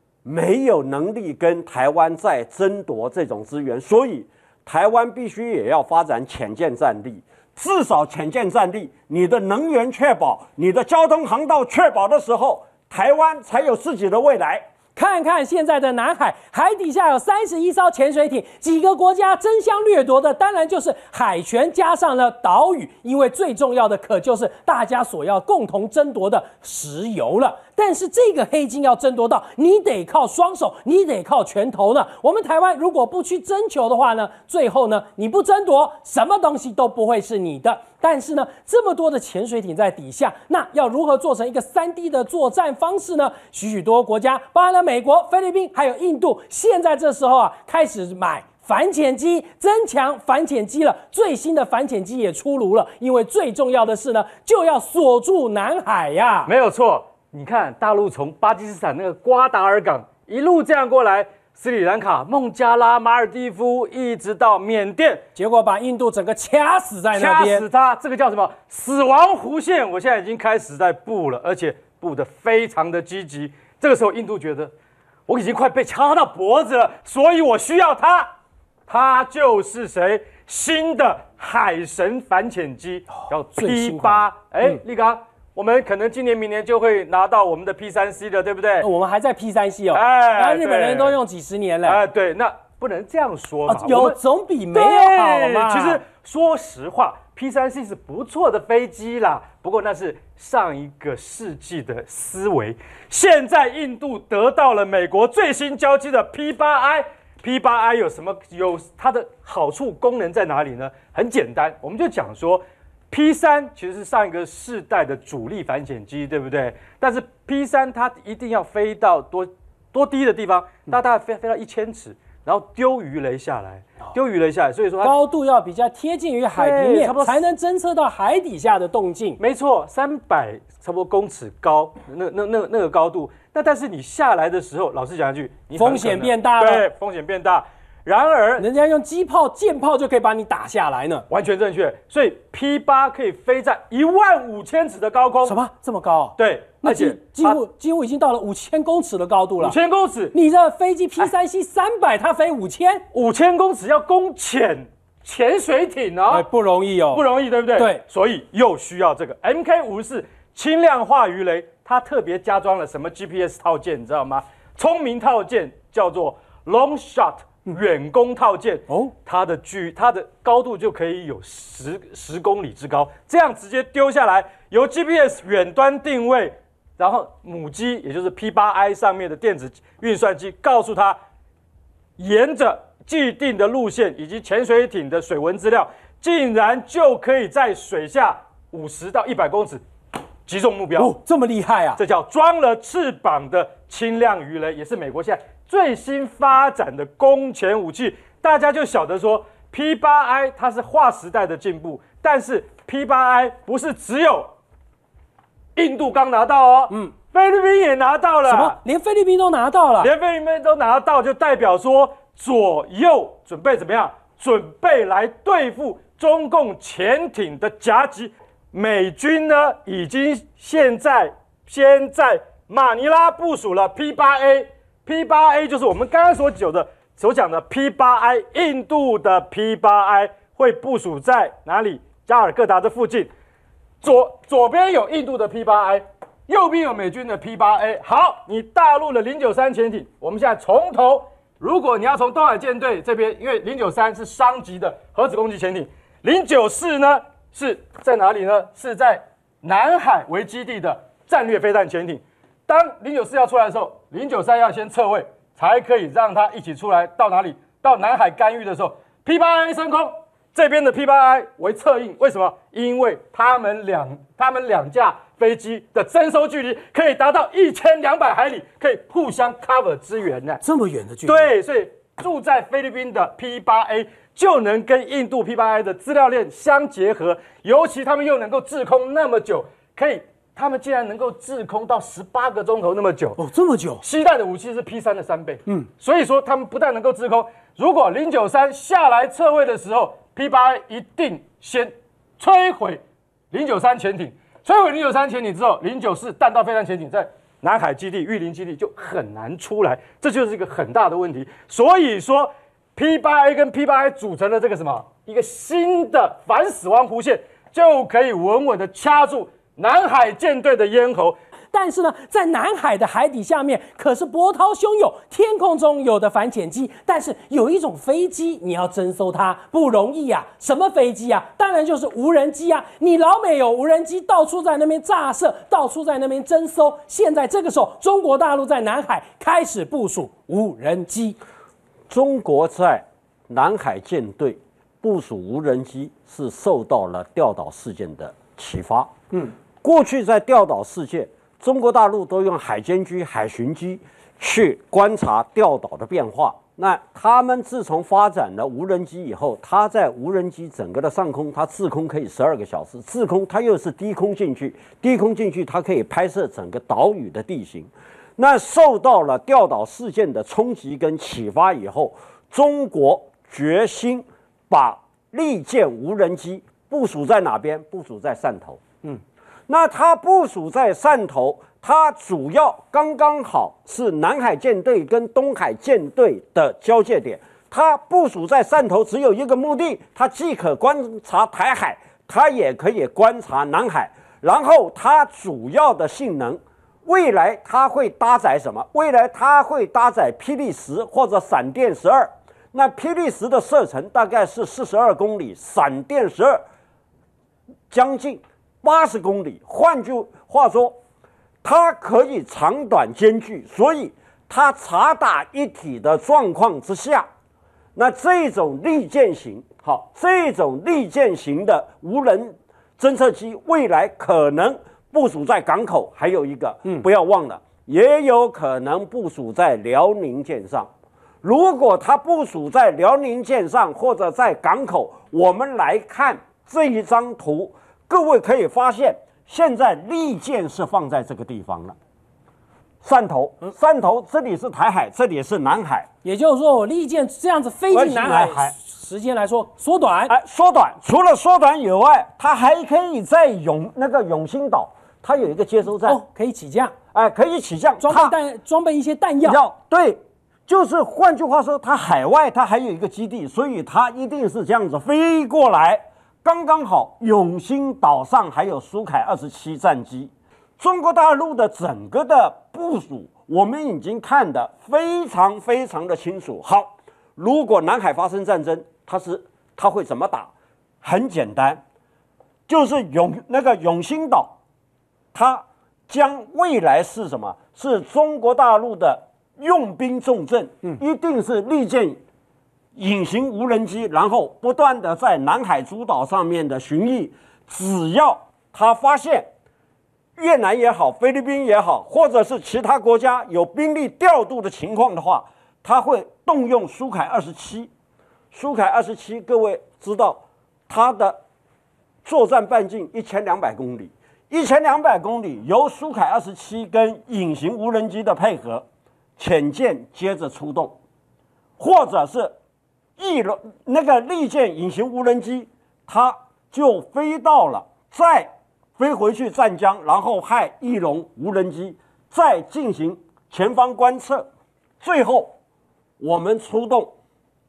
没有能力跟台湾在争夺这种资源，所以台湾必须也要发展潜舰战力，至少潜舰战力，你的能源确保，你的交通航道确保的时候，台湾才有自己的未来。看看现在的南海，海底下有三十一艘潜水艇，几个国家争相掠夺的，当然就是海权加上了岛屿，因为最重要的可就是大家所要共同争夺的石油了。但是这个黑金要争夺到，你得靠双手，你得靠拳头呢。我们台湾如果不去征求的话呢，最后呢，你不争夺，什么东西都不会是你的。但是呢，这么多的潜水艇在底下，那要如何做成一个三 D 的作战方式呢？许许多国家，包含了美国、菲律宾还有印度，现在这时候啊，开始买反潜机，增强反潜机了。最新的反潜机也出炉了，因为最重要的是呢，就要锁住南海呀。没有错，你看大陆从巴基斯坦那个瓜达尔港一路这样过来。斯里兰卡、孟加拉、马尔蒂夫，一直到缅甸，结果把印度整个掐死在那掐。死他。这个叫什么？死亡弧线。我现在已经开始在布了，而且布的非常的积极。这个时候，印度觉得我已经快被掐到脖子了，所以我需要它。它就是谁？新的海神反潜机，叫最 P 八。哎，立刚，我们可能今年、明年就会拿到我们的 P 三 C 了，对不对？我们还在 P 三 C 哦，哎然后日本人都用几十年了。哎，对，那不能这样说嘛啊，。有总比没有好嘛。其实说实话，P 三 C 是不错的飞机啦，不过那是上一个世纪的思维。现在印度得到了美国最新交机的 P 八 I。P 八 I 有什么有它的好处功能在哪里呢？很简单，我们就讲说，P 三其实是上一个世代的主力反潜机，对不对？但是 P 三它一定要飞到多多低的地方，它大概飞飞到一千尺，然后丢鱼雷下来，丢鱼雷下来，所以说它高度要比较贴近于海平面差不，多才能侦测到海底下的动静。没错，三百差不多公尺高，那那那那个高度。那但是你下来的时候，老实讲一句，你风险变大了对，风险变大。然而人家用机炮、舰炮就可以把你打下来呢。完全正确，所以 P 八可以飞在一万五千尺的高空。什？么这么高？对，那而且几几乎几乎已经到了五千公尺的高度五了。千公尺，你这飞机 P 三 C 三百，它飞五千，五千公尺要攻潜潜水艇哦。哎，不容易哦。不容易，对不对？对所以又需要这个 MK 五四轻量化鱼雷，它特别加装了什么 GPS 套件，你知道吗？聪明套件叫做 Long Shot 远攻套件哦哦，它的距它的高度就可以有十十公里之高，这样直接丢下来，由 GPS 远端定位，然后母机也就是 P 八 I 上面的电子运算机告诉它沿着既定的路线以及潜水艇的水文资料，竟然就可以在水下五十到一百公尺击中目标。哦，这么厉害啊！这叫装了翅膀的轻量鱼雷，也是美国现在最新发展的攻潜武器大家就晓得说 p 八 i 它是划时代的进步但是 p 八 i 不是只有印度刚拿到哦嗯。菲律宾也拿到了。什么？连菲律宾都拿到了？连菲律宾都拿到就代表说左右准备怎么样？准备来对付中共潜艇的夹击。美军呢已经现在先在马尼拉部署了 p 八 a P 八 A 就是我们刚刚所讲的，所讲的 P 八 I，印度的 P 八 I 会部署在哪里？加尔各答的附近，左左边有印度的 P 八 I，右边有美军的 P 八 A。好，你大陆的零九三潜艇，我们现在从头，如果你要从东海舰队这边，因为零九三是商级的核子攻击潜艇，零九四呢是在哪里呢？是在南海为基地的战略飞弹潜艇。当零九四要出来的时候。零九三要先撤位，才可以让它一起出来。到哪里？到南海干预的时候，P 八 A 升空，这边的 P 八 I 为侧应。为什么？因为他们两他们两架飞机的征收距离可以达到一千两百海里，可以互相 cover 支援呢。这么远的距离？，对，所以住在菲律宾的 P 八 A 就能跟印度 P 八 I 的资料链相结合，尤其他们又能够滞空那么久，可以，他们竟然能够滞空到十八个钟头那么久。哦，这么久。西弹的武器是 P 三的三倍，嗯，所以说他们不但能够制空，如果零九三下来撤位的时候，P 八一定先摧毁零九三潜艇，摧毁零九三潜艇之后，零九四弹道飞弹潜艇在南海基地、玉林基地就很难出来，这就是一个很大的问题。所以说，P 八 A 跟 P 八 A 组成了这个什么一个新的反死亡弧线，就可以稳稳的掐住南海舰队的咽喉。但是呢，在南海的海底下面可是波涛汹涌，天空中有的反潜机，但是有一种飞机你要征收它不容易呀。什么飞机啊？当然就是无人机啊！你老美有无人机到处在那边炸射，到处在那边征收。现在这个时候，中国大陆在南海开始部署无人机。中国在南海舰队部署无人机是受到了钓岛事件的启发。嗯，过去在钓岛事件，中国大陆都用海监局、海巡机去观察钓岛的变化。那他们自从发展了无人机以后，它在无人机整个的上空，它滞空可以十二个小时，滞空它又是低空进去，低空进去它可以拍摄整个岛屿的地形。那受到了钓岛事件的冲击跟启发以后，中国决心把利剑无人机部署在哪边？部署在汕头。那它部署在汕头。它主要刚刚好是南海舰队跟东海舰队的交界点，它部署在汕头只有一个目的，它既可观察台海，它也可以观察南海。然后它主要的性能，未来它会搭载什么？未来它会搭载霹雳十或者闪电十二。那霹雳十的射程大概是四十二公里，闪电十二将近八十公里。换句话说。它可以长短兼具，所以它察打一体的状况之下，那这种利剑型，好，这种利剑型的无人侦测机，未来可能部署在港口，还有一个，嗯，不要忘了，也有可能部署在辽宁舰上。如果它部署在辽宁舰上或者在港口，我们来看这一张图，各位可以发现。现在利剑是放在这个地方了，汕头，汕头这里是台海，这里是南海，也就是说，我利剑这样子飞进南海，时间来说缩短，哎，缩短。除了缩短以外，它还可以在永那个永兴岛，它有一个接收站，可以起降，哎，可以起降，装备弹，装备一些弹药。对，就是换句话说，它海外它还有一个基地，所以它一定是这样子飞过来。刚刚好，永兴岛上还有苏凯二十七战机。中国大陆的整个的部署，我们已经看得非常非常的清楚。好，如果南海发生战争，它是它会怎么打？很简单，就是永那个永兴岛，它将未来是什么？是中国大陆的用兵重镇，嗯，一定是利剑。隐形无人机，然后不断的在南海诸岛上面的巡弋，只要他发现越南也好，菲律宾也好，或者是其他国家有兵力调度的情况的话，他会动用苏凯二十七。苏凯二十七，各位知道它的作战半径一千两百公里，一千两百公里由苏凯二十七跟隐形无人机的配合，潜舰接着出动，或者是。翼龙那个利剑隐形无人机，它就飞到了，再飞回去湛江，然后派翼龙无人机再进行前方观测，最后我们出动，